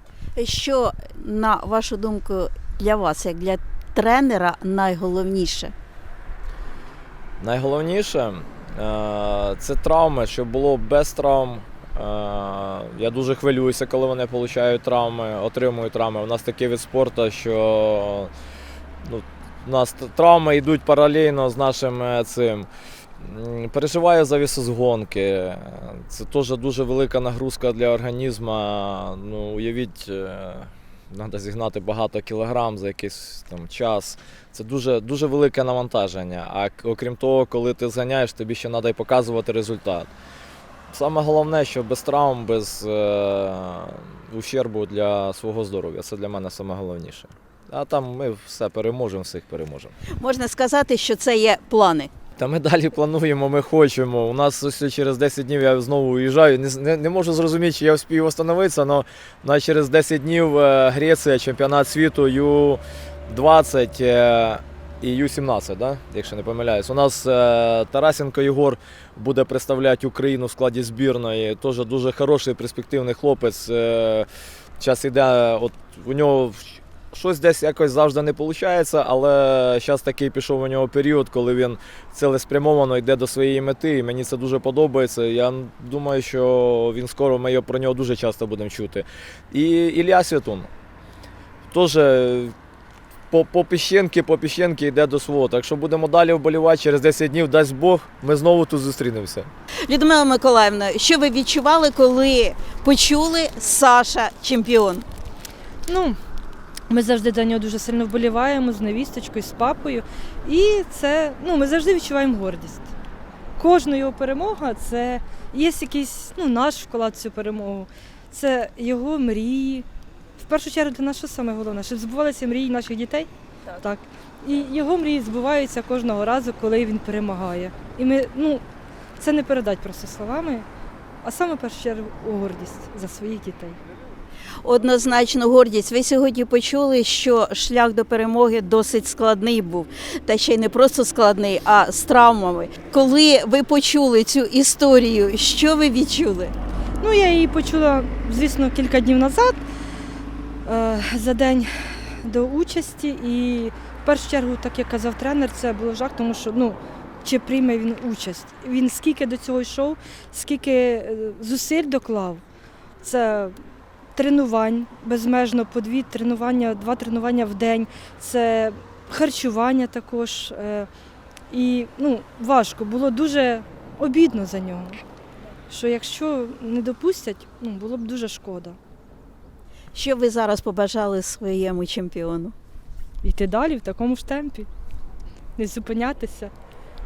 Що, на вашу думку, для вас, як для тренера, найголовніше? Найголовніше е, це травми, щоб було без травм. Е, Я дуже хвилююся, коли вони отримують травми, отримують травми. У нас такий від спорту, що ну, у нас травми йдуть паралельно з нашим е, цим. Переживаю за вісозгонки. Це теж дуже велика нагрузка для організму. Ну, уявіть, треба зігнати багато кілограм за якийсь там час. Це дуже, дуже велике навантаження. А окрім того, коли ти зганяєш, тобі ще треба й показувати результат. Саме головне, що без травм, без е, ущербу для свого здоров'я. Це для мене саме головніше. А там ми все переможемо, всіх переможемо. Можна сказати, що це є плани. Та ми далі плануємо, ми хочемо. У нас ось через 10 днів я знову уїжджаю. Не, не, не можу зрозуміти, чи я вспію встановитися, але на через 10 днів е, Греція, чемпіонат світу Ю-20 е, і Ю-17, да? якщо не помиляюсь. У нас е, Тарасенко Єгор буде представляти Україну в складі збірної. Теж дуже хороший перспективний хлопець. Зараз йде, от у нього щось десь якось завжди не виходить, але зараз такий пішов у нього період, коли він цілеспрямовано йде до своєї мети, і мені це дуже подобається. Я думаю, що він скоро ми про нього дуже часто будемо чути. І Ілля Святун теж по, по піщенки, по піщенки йде до свого. Так що будемо далі вболівати через 10 днів, дасть Бог, ми знову тут зустрінемося. Людмила Миколаївна, що ви відчували, коли почули Саша чемпіон? Ну, ми завжди за нього дуже сильно вболіваємо з невісточкою, з папою. І це, ну, ми завжди відчуваємо гордість. Кожна його перемога це є якийсь ну, наш вклад в цю перемогу. Це його мрії. В першу чергу для нас що саме головне? Щоб збувалися мрії наших дітей. Так. І його мрії збуваються кожного разу, коли він перемагає. І ми, ну, це не передать просто словами, а саме в першу чергу гордість за своїх дітей. Однозначно гордість. Ви сьогодні почули, що шлях до перемоги досить складний був. Та ще й не просто складний, а з травмами. Коли ви почули цю історію, що ви відчули? Ну, я її почула, звісно, кілька днів назад е, за день до участі. І в першу чергу, так як казав тренер, це було жах, тому що ну, чи прийме він участь. Він скільки до цього йшов, скільки е, зусиль доклав. Це тренувань безмежно по дві тренування, два тренування в день, це харчування також. е, І ну, важко, було дуже обідно за нього що якщо не допустять, ну було б дуже шкода. Що ви зараз побажали своєму чемпіону? Йти далі в такому ж темпі, не зупинятися